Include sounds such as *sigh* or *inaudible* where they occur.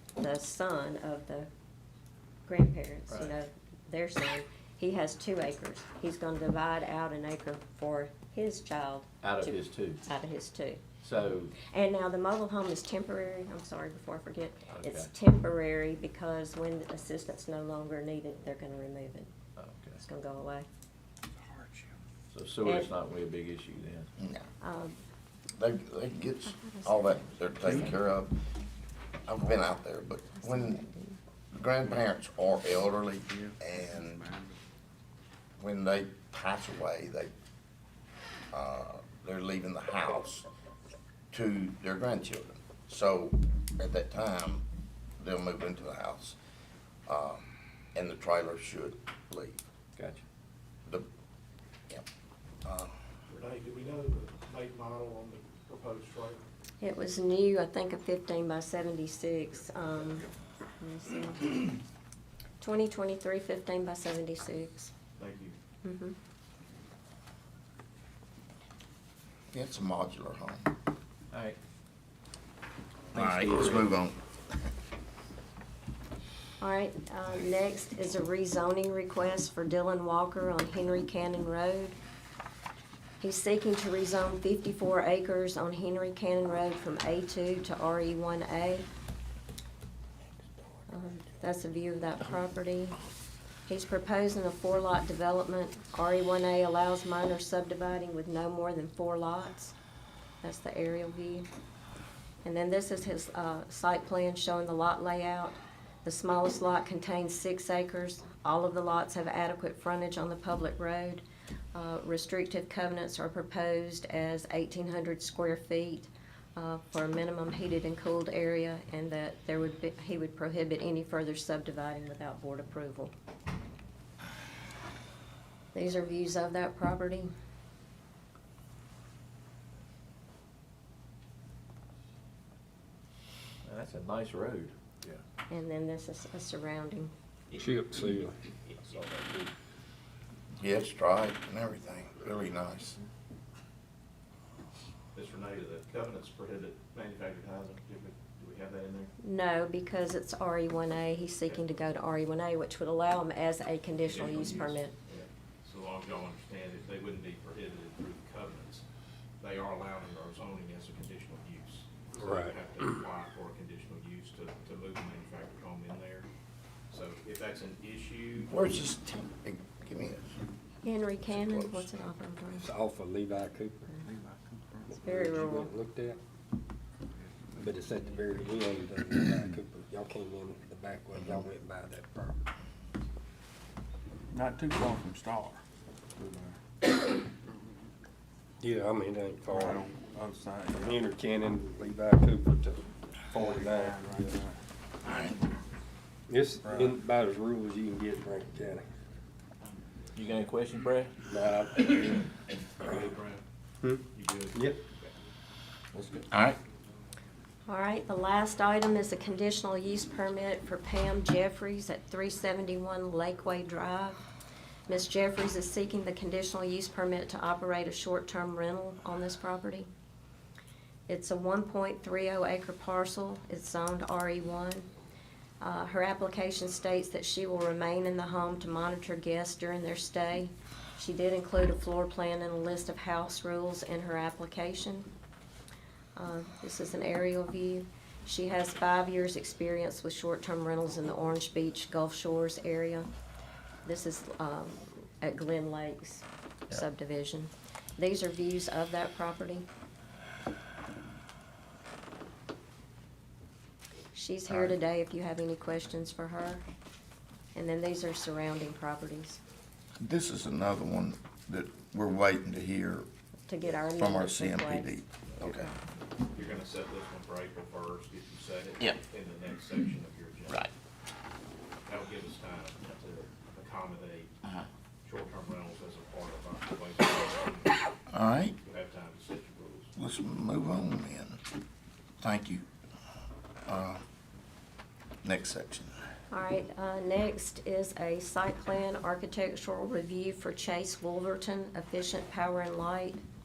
the son of the grandparents, you Right. know, their son, he has two acres. He's gonna divide out an acre for his child out to- of his two. out of his two. So, And now the mobile home is temporary, I'm sorry, before I forget, it's Okay. temporary because when assistance no longer needed, they're gonna remove it, okay, it's gonna go away. so sewer's not really a big issue then. No, Um, they, they gets all that, they're taken care of. I've been out there, but when grandparents are elderly and when they pass away, they, uh, they're leaving the house to their grandchildren. So at that time, they'll move into the house, uh, and the trailer should leave. Gotcha. The, yep. Uh, Renee, do we know the make model on the proposed trailer? It was new, I think, a fifteen by seventy-six, um, let me see. 2023 15 by seventy-six. Thank you. Mhm. It's a modular home. All right. All right, let's move on. *laughs* All right, uh, next is a rezoning request for Dylan Walker on Henry Cannon Road. He's seeking to rezone fifty-four acres on Henry Cannon Road from A two to RE one A. Um, That's a view of that property. He's proposing a four-lot development. RE one A allows minor subdividing with no more than four lots. That's the aerial view. And then this is his, uh, site plan showing the lot layout. The smallest lot contains six acres. All of the lots have adequate frontage on the public road. Uh, Restrictive covenants are proposed as eighteen hundred square feet uh, for a minimum heated and cooled area, and that there would be, he would prohibit any further subdividing without board approval. These are views of that property. Now, That's a nice road. Yeah. And then this is a surrounding. Chip seal. Yeah, it's striped and everything, really nice. Ms. Renee, the covenants prohibit manufactured housing, do we, do we have that in there? No, because it's RE one A, he's seeking to go to RE one A, which would allow him as a conditional use permit. Yeah. So long as y'all understand it, they wouldn't be prohibited through the covenants. They are allowed under our zoning as a conditional use. So they Right. Have to apply for a conditional use to, to move a manufactured home in there. So if that's an issue, Where's this, t- hey, give me this. Henry Cannon, close. what's it off of? It's off of Levi Cooper. It's very You went rural. and Looked at. But it's at the very end of Levi Cooper. Y'all came in the back way, y'all went by that property. Not too far from Star. Yeah, I mean, it ain't far. Right on the other side. From Henry Cannon, Levi Cooper to forty-nine. Right there. It's in about as rural as you can get in Rankin County. You got any questions, Brad? Now, you good, Brad? Hmm. You good? yep, Let's go. All right. All right, the last item is a conditional use permit for Pam Jeffries at three seventy-one Lakeway Drive. Ms. Jeffries is seeking the conditional use permit to operate a short-term rental on this property. It's a one point three oh acre parcel, it's zoned RE one. Uh, her application states that she will remain in the home to monitor guests during their stay. She did include a floor plan and a list of house rules in her application. Uh, This is an aerial view. She has five years' experience with short-term rentals in the Orange Beach Gulf Shores area. This is um, at Glen Lakes subdivision. These are views of that property. She's here today if you have any questions for her. And then these are surrounding properties This is another one that we're waiting to hear to get our from our amendments in place. CMPD. Okay. You're gonna set this one for April first, if you set it. Yeah. In the next section of your agenda. That'll give us time to accommodate short-term rentals as a part of our relationship. All right, You'll have time to set your rules. let's move on then. Thank you. Uh, Next section. All right, uh, next is a site plan architectural review for Chase Wolverton Efficient Power and Light.